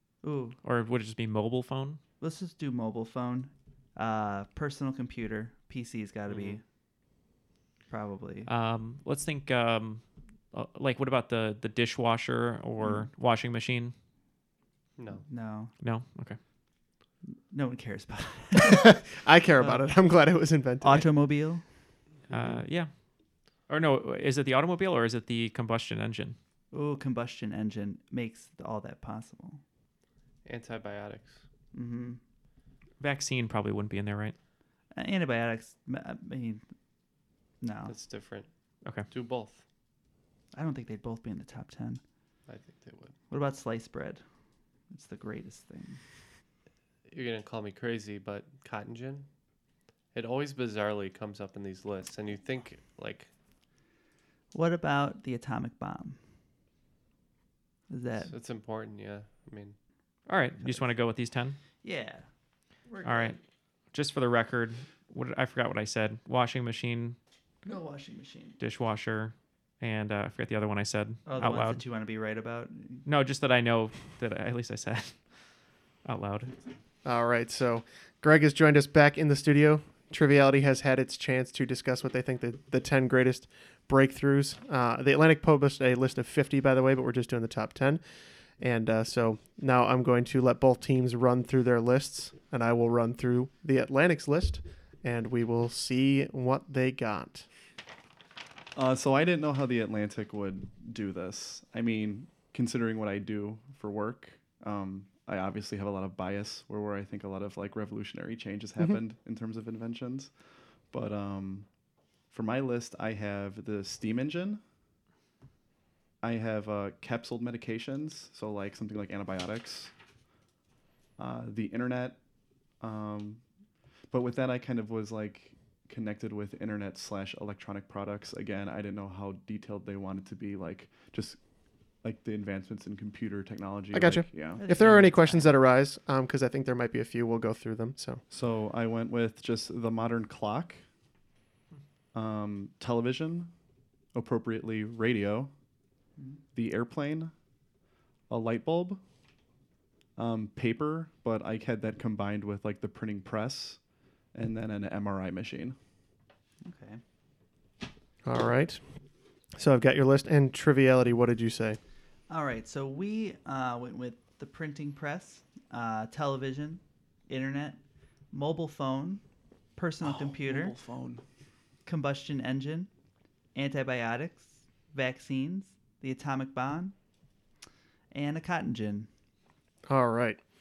Ooh, Or would it just be mobile phone? let's just do mobile phone. Uh, personal computer, PC's got to be Mm-hmm. probably. Uh, Um, let's think. Um, uh, like what about the the dishwasher or Hmm. washing machine? No. No. No. Okay. No one cares about Oh. it. I care about it. I'm glad it was invented. Automobile. Uh, yeah. Or no, is it the automobile or is it the combustion engine? Ooh, combustion engine makes all that possible. Antibiotics. Mm-hmm. Vaccine probably wouldn't be in there, right? Antibiotics. I mean, no. That's different. Okay. Do both. I don't think they'd both be in the top ten. I think they would. What about sliced bread? It's the greatest thing. You're gonna call me crazy, but cotton gin, it always bizarrely comes up in these lists, and you think like What about the atomic bomb? Is that it's important. Yeah, I mean, All right. You just want to go with these 10? yeah? All right. Just for the record, what did- I forgot what I said. Washing machine, No washing machine. dishwasher, and uh, I forget the other one I said Oh, the out ones loud. that you want to be right about. No, just that I know that I, at least I said out loud. Uh, All right, so Greg has joined us back in the studio. Triviality has had its chance to discuss what they think the, the 10 greatest breakthroughs. Uh, the Atlantic published a list of 50, by the way, but we're just doing the top 10. And uh, so now I'm going to let both teams run through their lists, and I will run through the Atlantic's list, and we will see what they got. Uh, so I didn't know how the Atlantic would do this. I mean, considering what I do for work, um, I obviously have a lot of bias where, where I think a lot of like revolutionary change has Mhm. happened in terms of inventions. But um, for my list, I have the steam engine. I have uh, capsuled medications, so like something like antibiotics. Uh, the internet, um, but with that, I kind of was like connected with internet slash electronic products. Again, I didn't know how detailed they wanted to be, like just like the advancements in computer technology. I got like, you. Yeah. If there are any questions that arise, because I think there might be a few, we'll go through them. So So I went with just the modern clock, um, television, appropriately radio, the airplane, a light bulb, um, paper, but I had that combined with like the printing press, and then an MRI machine. Okay. All right. So I've got your list. And triviality, what did you say? All right. So we uh, went with the printing press, uh, television, internet, mobile phone, personal computer, Oh, mobile phone, combustion engine, antibiotics, vaccines, the atomic bomb, and a cotton gin. All right.